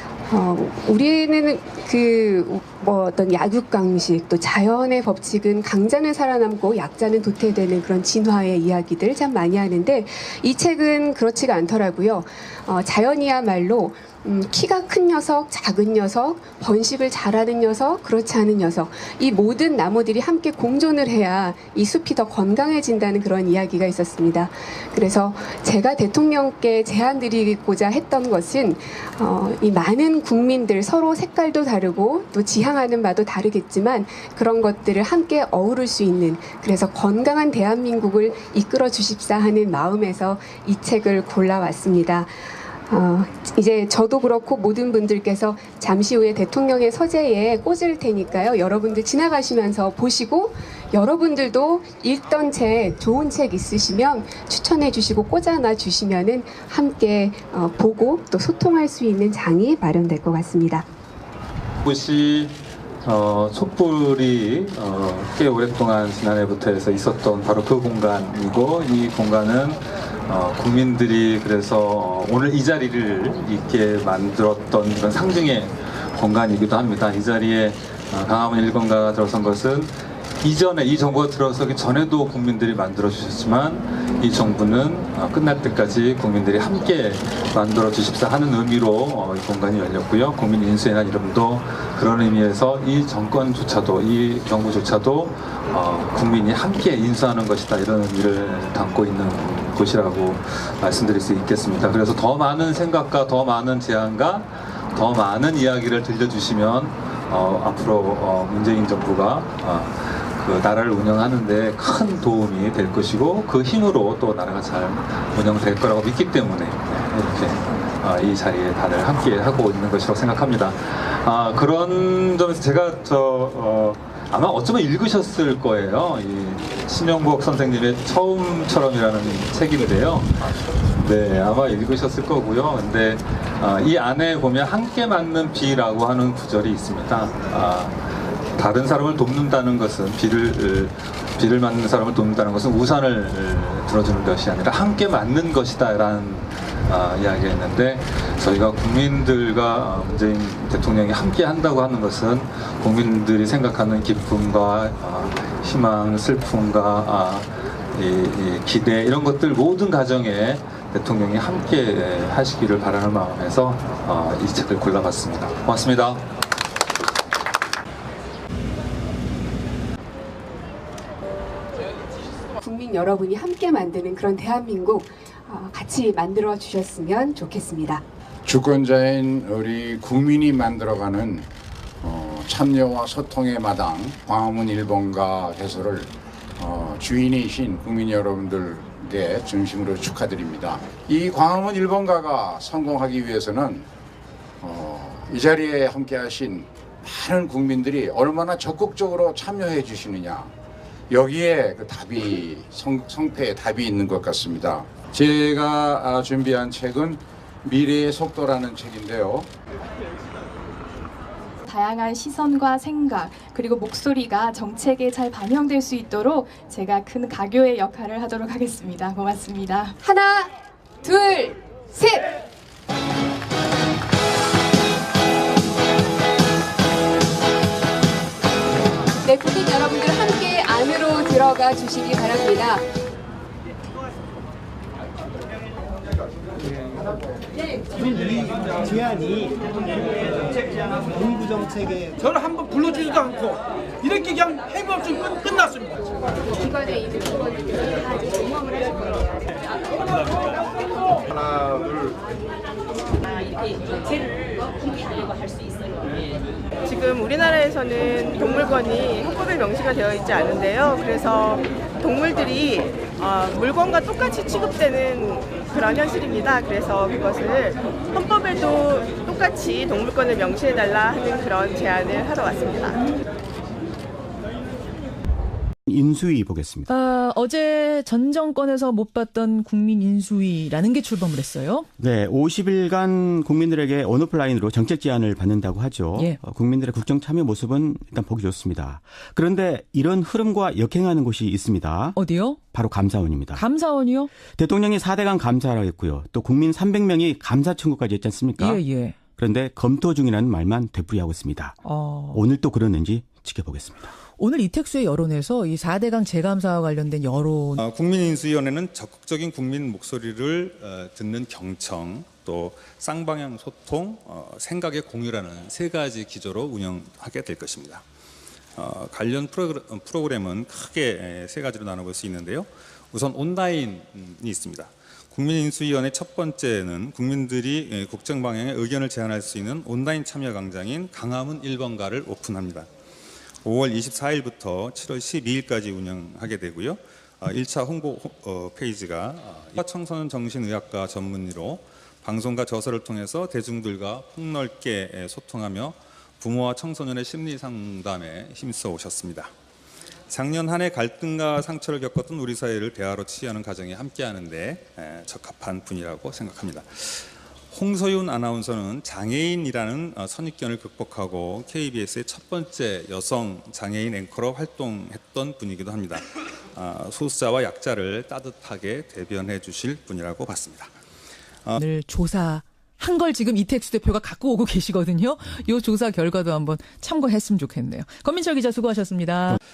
어, 우리는 그 뭐 어떤 약육강식 또 자연의 법칙은 강자는 살아남고 약자는 도태되는 그런 진화의 이야기들 참 많이 하는데 이 책은 그렇지가 않더라고요. 어, 자연이야말로 음, 키가 큰 녀석, 작은 녀석, 번식을 잘하는 녀석, 그렇지 않은 녀석 이 모든 나무들이 함께 공존을 해야 이 숲이 더 건강해진다는 그런 이야기가 있었습니다. 그래서 제가 대통령께 제안 드리고자 했던 것은 어, 이 많은 국민들 서로 색깔도 다르고 또 지향하는 바도 다르겠지만 그런 것들을 함께 어우를 수 있는 그래서 건강한 대한민국을 이끌어 주십사 하는 마음에서 이 책을 골라왔습니다. 어, 이제 저도 그렇고 모든 분들께서 잠시 후에 대통령의 서재에 꽂을 테니까요. 여러분들 지나가시면서 보시고 여러분들도 읽던 책, 좋은 책 있으시면 추천해 주시고 꽂아놔 주시면은 함께 어, 보고 또 소통할 수 있는 장이 마련될 것 같습니다. 곳이 어, 촛불이 어, 꽤 오랫동안 지난해부터 해서 있었던 바로 그 공간이고 이 공간은 어, 국민들이 그래서 어, 오늘 이 자리를 있게 만들었던 그런 상징의 공간이기도 합니다. 이 자리에 어, 강화문 일번가가 들어선 것은 이전에 이 정부가 들어서기 전에도 국민들이 만들어 주셨지만 이 정부는 어, 끝날 때까지 국민들이 함께 만들어 주십사 하는 의미로 어, 이 공간이 열렸고요. 국민 인수회란 이름도 그런 의미에서 이 정권조차도 이 정부조차도 어, 국민이 함께 인수하는 것이다 이런 의미를 담고 있는 곳이라고 말씀드릴 수 있겠습니다. 그래서 더 많은 생각과 더 많은 제안과 더 많은 이야기를 들려주시면 어, 앞으로 어, 문재인 정부가 어, 그 나라를 운영하는데 큰 도움이 될 것이고 그 힘으로 또 나라가 잘 운영될 거라고 믿기 때문에 이렇게 아, 이 자리에 다들 함께 하고 있는 것이라고 생각합니다. 아, 그런 점에서 제가 저 어, 아마 어쩌면 읽으셨을 거예요. 이 신영복 선생님의 처음처럼이라는 책인데요. 네, 아마 읽으셨을 거고요. 근데 아, 이 안에 보면 함께 맞는 비라고 하는 구절이 있습니다. 아, 다른 사람을 돕는다는 것은 비를 비를 맞는 사람을 돕는다는 것은 우산을 들어주는 것이 아니라 함께 맞는 것이다라는 아, 이야기가 있는데 저희가 국민들과 아, 문재인 대통령이 함께 한다고 하는 것은 국민들이 생각하는 기쁨과 아, 희망, 슬픔과 아, 이, 이 기대 이런 것들 모든 가정에 대통령이 함께 하시기를 바라는 마음에서 어, 이 책을 골라봤습니다. 고맙습니다. 국민 여러분이 함께 만드는 그런 대한민국 어, 같이 만들어 주셨으면 좋겠습니다. 주권자인 우리 국민이 만들어가는 어, 참여와 소통의 마당 광화문 1번가 해소를 어, 주인이신 국민 여러분들께 진심으로 축하드립니다. 이 광화문 1번가가 성공하기 위해서는 어, 이 자리에 함께 하신 많은 국민들이 얼마나 적극적으로 참여해 주시느냐 여기에 그 답이 성, 성패의 답이 있는 것 같습니다. 제가 아, 준비한 책은 미래의 속도라는 책인데요. 다양한 시선과 생각 그리고 목소리가 정책에 잘 반영될 수 있도록 제가 큰 가교의 역할을 하도록 하겠습니다. 고맙습니다. 하나, 둘, 셋. 네, 국민 여러분들 함께 안으로 들어가 주시기 바랍니다. 이 제안이 공부 정책에 저를 한번 불러주지도 않고 이렇게 그냥 해부 없이 끝, 끝났습니다. 기관에 있는 직원들이 다 이제 경험을 하실 거예요. 하나 둘 이렇게 제를 공개하려고 지금 우리나라에서는 동물권이 헌법에 명시가 되어 있지 않은데요. 그래서 동물들이 어, 물건과 똑같이 취급되는 그런 현실입니다. 그래서 그것을 헌법에도 똑같이 동물권을 명시해달라 하는 그런 제안을 하러 왔습니다. 인수위 보겠습니다. 아, 어제 전 정권에서 못 봤던 국민 인수위라는 게 출범을 했어요. 네, 50일간 국민들에게 온오프라인으로 정책 제안을 받는다고 하죠. 예. 어, 국민들의 국정 참여 모습은 일단 보기 좋습니다. 그런데 이런 흐름과 역행하는 곳이 있습니다. 어디요? 바로 감사원입니다. 감사원이요? 대통령이 4대강 감사라고 했고요. 또 국민 300명이 감사 청구까지 했지 않습니까? 예, 예. 그런데 검토 중이라는 말만 되풀이하고 있습니다. 어, 오늘 또 그러는지 지켜보겠습니다. 오늘 이택수의 여론에서 이 4대강 재감사와 관련된 여론 어, 국민인수위원회는 적극적인 국민 목소리를 어, 듣는 경청, 또 쌍방향 소통, 어, 생각의 공유라는 세 가지 기조로 운영하게 될 것입니다. 어, 관련 프로그램, 프로그램은 크게 에, 세 가지로 나눠볼 수 있는데요. 우선 온라인이 있습니다. 국민인수위원회 첫 번째는 국민들이 에, 국정 방향에 의견을 제안할 수 있는 온라인 참여 광장인 강화문 1번가를 오픈합니다. 5월 24일부터 7월 12일까지 운영하게 되고요. 1차 홍보 호- 어, 페이지가 어, 청소년 정신의학과 전문의로 방송과 저서를 통해서 대중들과 폭넓게 에, 소통하며 부모와 청소년의 심리 상담에 힘써 오셨습니다. 작년 한 해 갈등과 상처를 겪었던 우리 사회를 대화로 치유하는 과정에 함께하는데 에, 적합한 분이라고 생각합니다. 홍서윤 아나운서는 장애인이라는 어, 선입견을 극복하고 KBS의 첫 번째 여성 장애인 앵커로 활동했던 분이기도 합니다. 아, 소수자와 약자를 따뜻하게 대변해 주실 분이라고 봤습니다. 오늘 조사 한걸 지금 이택수 대표가 갖고 오고 계시거든요. 요 조사 결과도 한번 참고했으면 좋겠네요. 권민철 기자 수고하셨습니다.